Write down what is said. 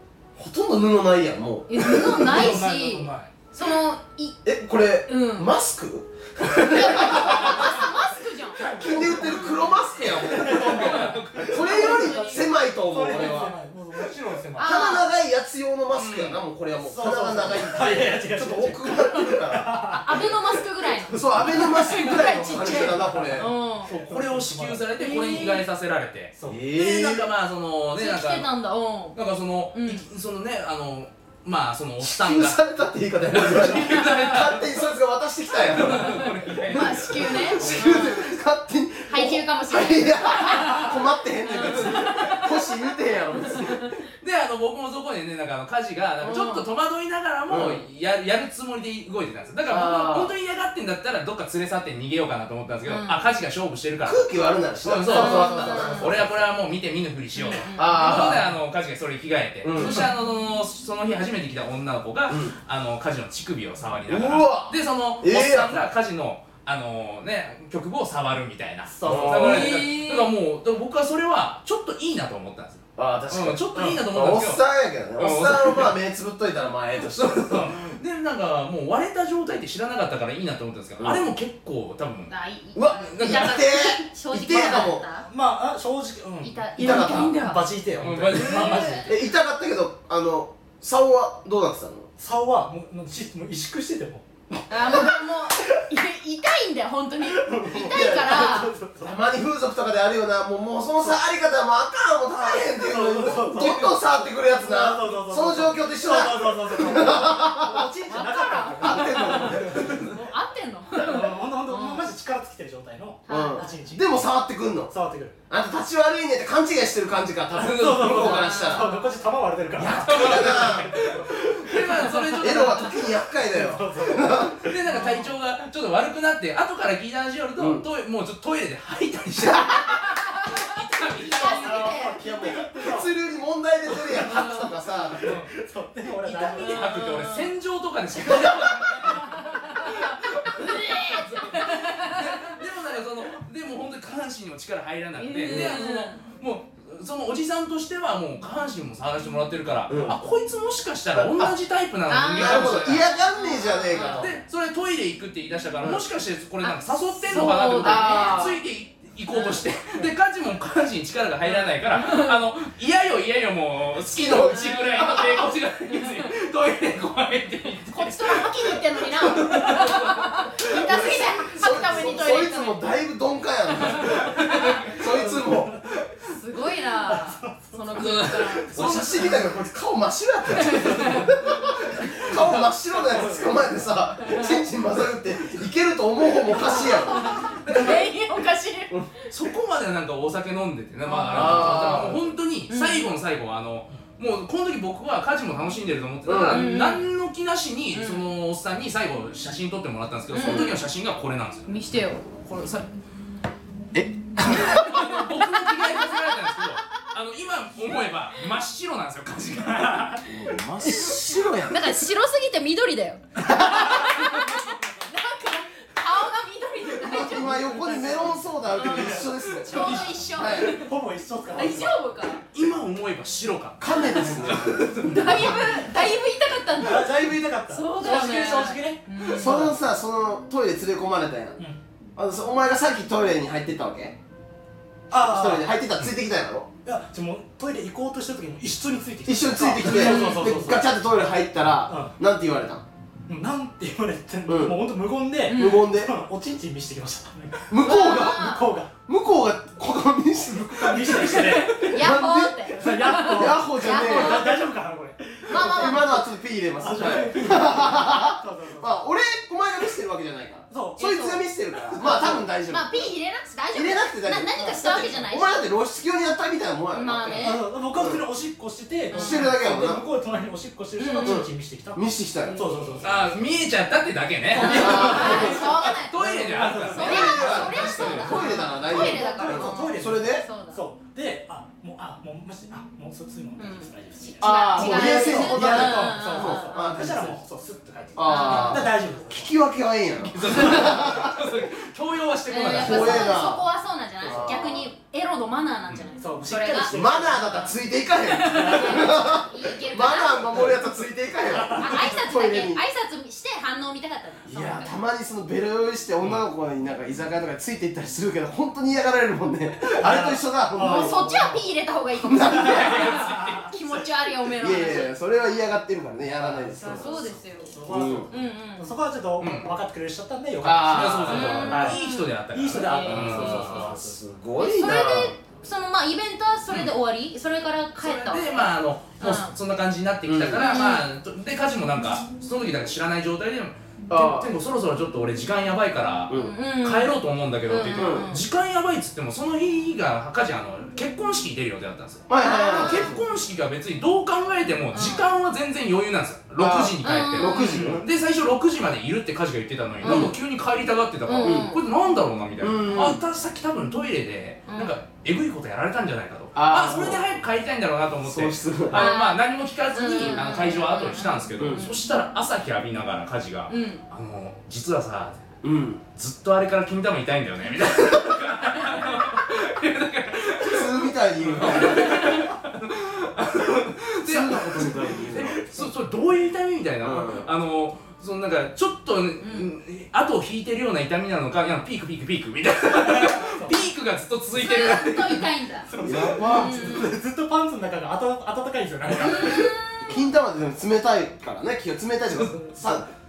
ほとんど布ないやんもうえ布ないないしないそのいえこれうんママスクスクじゃん金で売ってる黒マスクやんもうほとんどそれより狭いと思うそれ俺は狭いもうもちろん狭いあ鼻長いやつ用のマスクやなもうこれはもう鼻が長いいやいや違う違う違うちょっと奥まってるからアベノマスクぐらいの そうアベノマスクぐらいの感じだなこれうんそうこれを支給されてこれに着替えさせられてそうえでーなんかまあそのそねれなん着てかたんだうんなんかそのうんいそのねあのまあそのおっさ支ん給がされたって言い方やめてください勝手にそいつが渡してきたやん勝まあ支給ね手に配給かもしれないいや困ってへんねん別に欲しい言うてへんやろ別に であの僕もそこでねなんかあの家事がなんかちょっと戸惑いながらもうや,、やるつもりで動いてたんですよだから僕あはー本当に嫌がってんだったらどっか連れ去って逃げようかなと思ったんですけど、うんあ家事が勝負してるから空気悪なるしなそう伝わったらなそう俺はこれはもう見て見ぬふりしようと。あーそこであの家事がそれに着替えて、うんそしてあのそのその日初めて来た女の子が、うんあの家事の乳首を触りながうわらでそのおっええやんさんが家事の、あのね局部を触るみたいなそうそうだからへだえからもうだから僕はそれはちょっといいなと思ったんですよ、ああ確かうんにちょっといいなとまあ思おっったんですけど、さんやけどねうんおっさんはまあ目つぶっといたらまあええとしてうんでなんかもう割れた状態って知らなかったからいいなと思ったんですけど、うんあれも結構多分あいうわ痛かった痛え正直痛えかも痛かっまああ正直うたん痛痛かったいんだよバチ痛いようん本当にバチまあマジでえ痛かったけどあの竿はどうなってたの竿はもうもうちもう萎縮しててもあもうもうい痛いんだよ本当に痛いからそうそうそうたまに風俗とかであるよなもうもうその触り方はもうあかんもう大変っていうのにそうそうそうどんどん触ってくるやつなそうそうそうその状況と一緒だそうそうそうそうそうおちんちんなかった合ってんのもう合ってんのんだよほんとほんとうんマジ力尽きてる状態のうんはいちんちんでも触ってくんの触ってくるあんた立ち悪いねって勘違いしてる感じか多分向そうそうこうからしたらそうこっち玉割れてるから厄介だなでまあそれちょっとエロは時に厄介だよそうそうでなんか体調がちょっと悪くなって後から聞いた話によると、うんトイもうちょっとトイレで吐いたりしてる痛いやもう物流に問題出てるやんハツとかさそうでも俺痛みで吐くって俺戦場とかでしかでもなんかそのでも本当に下半身にも力入らなくて、うんであのそのもうそのおじさんとしてはもう下半身も触らせてもらってるから、うんあこいつもしかしたら同じタイプなのあー人なる間ほかもどしれない嫌がんねえじゃねえかとでそれトイレ行くって言い出したから、うんもしかしてこれなんか誘ってんのかなと思あそってついていこうとして、で家事も家事に力が入らないから、あの嫌よ嫌よもう好きのうちぐらいの抵抗しができずにトイレにこうやって行ってこっちとも吐きに行ってんのにな痛すぎて吐くためにトイレそ行いっつたのもだいぶ鈍感やなそいつもすごいなその空間お写真見たけどこいつ顔真っ白やったよ顔真っ白なやつ捕まえてさチンチン混ざるっていけると思う方もおかしいやろ全 員おかしいそこまでなんかお酒飲んでてね、まあーあ、あのもう本当に最後の最後はあの、もうこの時僕は家事も楽しんでると思ってたから、うん何の気なしに、うんそのおっさんに最後写真撮ってもらったんですけど、その時の写真がこれなんですよ。見してよこれさえ僕も着替えさせられたんですけどあの今思えば真っ白なんですよ家事が真っ白やんだから白すぎて緑 だよなんか顔が緑で大丈夫今横にメロンソーダあるけど一緒ですねちょうど一緒はいほぼ一緒っすから大丈夫か今思えば白か亀です ねだいぶだいぶ痛かったんだだいぶ痛かったそうだよね正直ねそのさそのトイレ連れ込まれたやん、んあのそお前がさっきトイレに入ってったわけ一あ人あで入ってったらついてきたんやろいやじゃあもうトイレ行こうとした時に一緒についてきて一緒についてきてでそうそうそうそうガチャってトイレ入ったら、なんて言われたんなんて言われてんうのんもうほんと無言で無言でおちんちん見してきました向向こうがあこうが向こうがここ見せる見してきて ねヤッホーってさやっとヤッホーじゃねえよだ大丈夫かなこれまあまあま今あのはちょっとピー入れますあはいじゃあそうそうそうまあ俺お前が見せてるわけじゃないからそうそいつが見せてる からまあ多分大丈夫、まあピー入れなくて大丈夫入れなくて大丈夫な何かしたわけじゃないおし前だって露出狂にやったみたいなもんやろまあねあの僕は普通におしっこしてて、してるだけやもんなで向こうで隣におしっこしてる人がチンチン見してきた、見してきたよそうそうそうそうあ見えちゃったってだけねあーしょうがないトイレであるからそりねゃそりゃそうだトイレだから大丈夫トイレだからそうトイレそれでそうだそうであもうあもうマジであもうそうそういうの大丈夫です大丈夫ですあー違もう冷静に違う答えそうそうそうあーそしたらもうそうスッと帰ってきてだかあらあ大丈夫です聞き分けはいいんやろ強要はしてえこーなやかっっぱそた、怖えなそこはそうなんじゃないあー逆にエロのマナーなんじゃないそうしそっかれりがしてマナーだったらついていかへんいけるかマなナー守るやつはついていかへんあ挨拶トだイけレに挨拶して反応見たかったのいやたまにそのベル酔いして女の子になんか居酒屋とかについていったりするけど本当に嫌がられるもん ねあれと一緒だほんもうそまっちはピー入れた方 がいいかもしれない気持ち悪いおめえのにいやいやい話やそれは嫌がってるからねやらないでそすけりゃどそうですよそこはそううんうんそこはちょっとうん分かってくれる人だったんでよいかやそうそうそううんはいいい人であったからったいい人であったうんそうそうすごいそなれでそのまあイベントはそれで終わり、それから帰ったわそれけでまああのうんもうそそんな感じになってきたから、うんまあとで家事もなんかその時なんか知らない状態で「てあーてんこそろそろちょっと俺時間やばいからうんうん、帰ろうと思うんだけど」って言って、うんうん時間やばいっつってもその日が家事あの結婚式出る予定だったんですよはいはいあーは結婚式が別にどう考えても時間は全然余裕なんですよん6時に帰ってあーい6時よで最初6時までいるって家事が言ってたのに、うんなんか急に帰りたがってたから、うんこれなんだろうなみたいな、うんあたさっき多分トイレでうんなんかえぐいことやられたんじゃないかと、あーあそれで早く帰りたいんだろうなと思って喪失あのまあ何も聞かずに、うんあの会場は後にしたんですけど、うんそしたら朝日浴びながら家事が、うんあの実はさうんずっとあれから金玉痛いんだよねみたいな普通みたいに言うね普通のことみたいに言うねえそそれどういう痛みみたいうな、んあのそのなんかちょっと、うん後を引いてるような痛みなのかいやピークピークピークみたいな ピークがずっと続いてるずっと痛いんだやばずっとパンツの中があた暖かいんですよなんか金玉ってでも冷たいからね気が冷たいじゃんさ